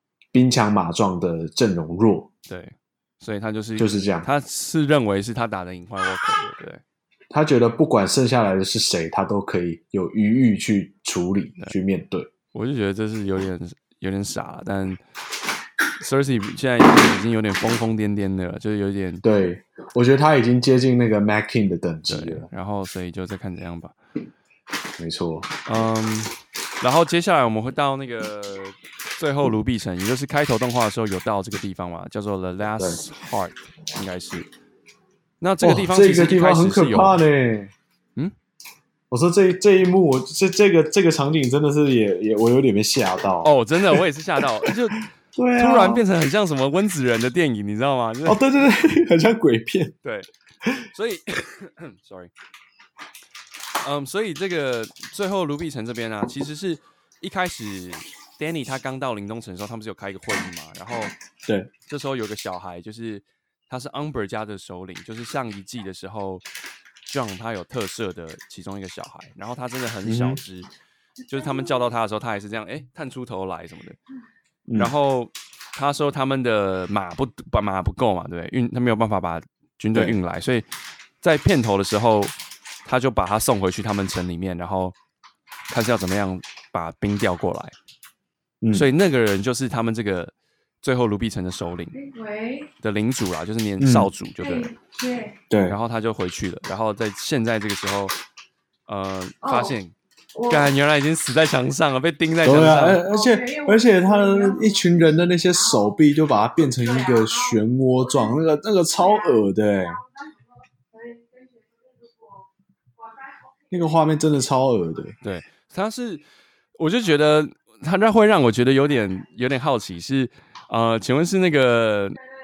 兵强马壮的阵容弱，对，所以他就是就是这样。他是认为是他打得赢坏 Walker，对不对？他觉得不管剩下来的是谁，他都可以有余裕去处理、去面对。我就觉得这是有点有点傻，但 Cersei 现在已经有点疯疯癫癫的了，就是有点对，我觉得他已经接近那个 Mac King 的等级对了，，然后所以就再看怎样吧。没错。嗯，然后接下来我们会到那个最后卢碧城，也就是开头动画的时候有到这个地方嘛，叫做 The Last Heart，应该是。那这个地哦、方其这实个地一开方始很可是有怕呢。嗯，我说这这一幕，我这这个这个场景真的是也也我有点被吓到。，哦，真的我也是吓到，就突 对啊，然变成很像什么温子仁的电影，你知道吗？就是哦，对对对，很像鬼片。对，所以 ，sorry，嗯，所以这个最后卢碧城这边啊，其实是一开始 Danny 他刚到林东城的时候，他们是有开一个会议嘛，然后对，这时候有个小孩，就是他是 Amber 家的首领，就是上一季的时候 John 他有特赦的其中一个小孩，然后他真的很嗯小哼只，就是他们叫到他的时候，他还是这样，哎，探出头来什么的，嗯然后他说他们的马不把马不够嘛，对不对？运他没有办法把军队对运来，所以在片头的时候，他就把他送回去他们城里面，然后看是要怎么样把兵调过来。嗯所以那个人就是他们这个最后卢碧城的首领喂，的领主啦，就是年嗯少主就对了。对对，对，啊然后他就回去了，然后在现在这个时候，呃，发哦现我干、原来已经死在墙上了，被钉在墙对啊，上。而而且而且他的一群人的那些手臂就把它变成一个漩涡状，那个那个超恶的、欸，那个画面真的超恶的。对，他是，我就觉得他那会让我觉得有点有点好奇，是呃，请问是那个